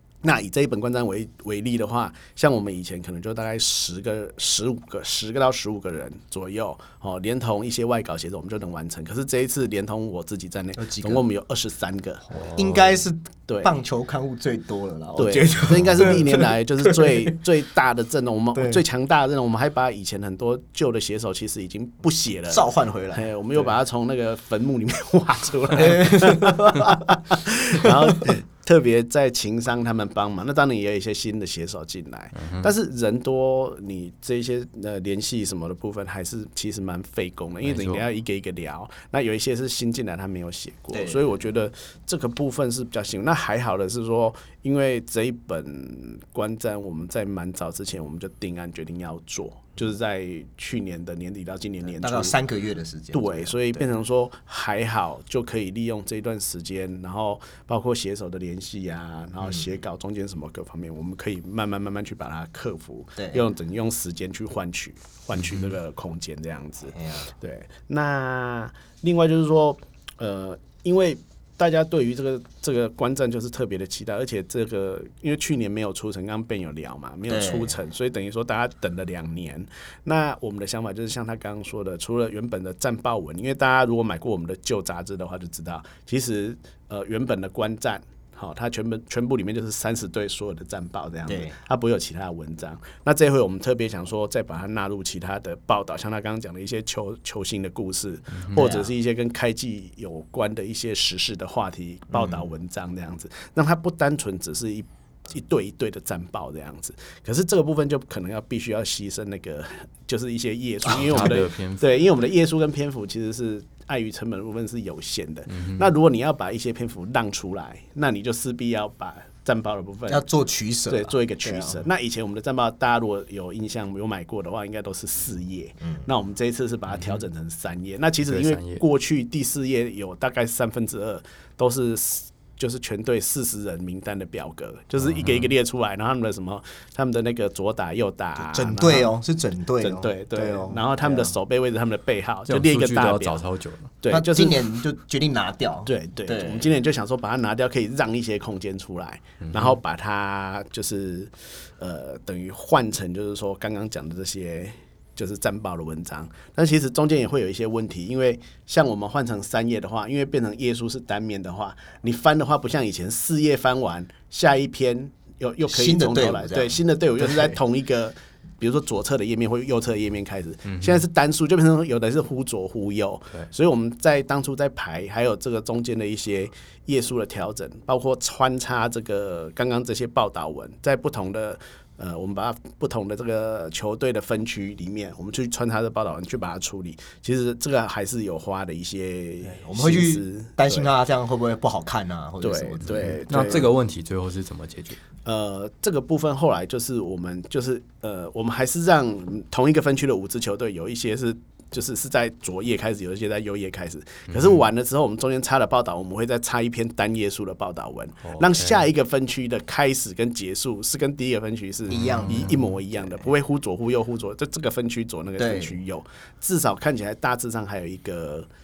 那以这一本观瞻为为例的话，像我们以前可能就大概十个、十五个、十个到十五个人左右，哦，连同一些外稿写手，我们就能完成。可是这一次连同我自己在内，总共我们有二十三个，应该是对棒球刊物最多了啦。对，这应该是历年来 就是最最大的阵容，我们最强大的阵容。我们还把以前很多旧的写手其实已经不写了，召唤回来。我们又把它从那个坟墓里面挖出来，然后。特别在情商他们帮忙，那当然也有一些新的写手进来，嗯，但是人多，你这些呃联系什么的部分还是其实蛮费工的，因为你要一个一个聊。那有一些是新进来，他没有写过，所以我觉得这个部分是比较辛苦。那还好的是说，因为这一本观瞻我们在蛮早之前我们就定案决定要做。就是在去年的年底到今年年初，大概三个月的时间。对，所以变成说还好，就可以利用这一段时间，然后包括写手的联系啊，然后写稿中间什么各方面，我们可以慢慢慢慢去把它克服。对，用整用时间去换取换取这个空间这样子。对，那另外就是说，呃，因为。大家对于这个这个观战就是特别的期待，而且这个因为去年没有出城，刚刚 Ben 有聊嘛，没有出城，所以等于说大家等了两年。那我们的想法就是像他刚刚说的，除了原本的战报文，因为大家如果买过我们的旧杂志的话，就知道其实呃原本的观瞻。好，它全部全部里面就是三十对所有的战报这样子，它不会有其他的文章。那这回我们特别想说，再把它纳入其他的报道，像他刚刚讲的一些球球星的故事，或者是一些跟开季有关的一些时事的话题报道文章这样子，让它不单纯只是一一对一对的战报这样子。可是这个部分就可能要必须要牺牲那个，就是一些页数，因为我们的对，因为我们的页数跟篇幅其实是。碍于成本的部分是有限的，嗯，那如果你要把一些篇幅让出来，那你就势必要把战报的部分要做取舍，对，做一个取舍，啊。那以前我们的战报，大家如果有印象有买过的话，应该都是四页，嗯。那我们这一次是把它调整成三页，嗯。那其实因为过去第四页有大概三分之二都是。就是全队四十人名单的表格，就是一个一个列出来，然后他们的什么，他们的那个左打右打，整队哦，是整队，整队对。哦，然后他们的守备位置，他们的背号，就列一个大表，对，就是今年就决定拿掉，对对，我们今年就想说把它拿掉，可以让一些空间出来，然后把它就是呃，等于换成就是说刚刚讲的这些。就是战报的文章，但其实中间也会有一些问题，因为像我们换成三页的话，因为变成页数是单面的话，你翻的话不像以前四页翻完，下一篇又又可以从头来，对，新的队伍又是在同一个，比如说左侧的页面或右侧的页面开始，现在是单数，就变成有的是忽左忽右，所以我们在当初在排，还有这个中间的一些页数的调整，包括穿插这个刚刚这些报道文，在不同的。呃，我们把它不同的这个球队的分区里面，我们去穿插的报道，去把它处理。其实这个还是有花的一些，我们会去担心啊这样会不会不好看啊，或者什么对对。那这个问题最后是怎么解决？呃，这个部分后来就是我们就是呃，我们还是让同一个分区的五支球队有一些是。就是是在左页开始，有一些在右页开始。可是完了之后，我们中间插了报道，我们会再插一篇单页数的报道文，让下一个分区的开始跟结束是跟第一个分区是一样一一模一样的，不会忽左忽右忽左，就这个分区左那个分区右，至少看起来大致上还有一个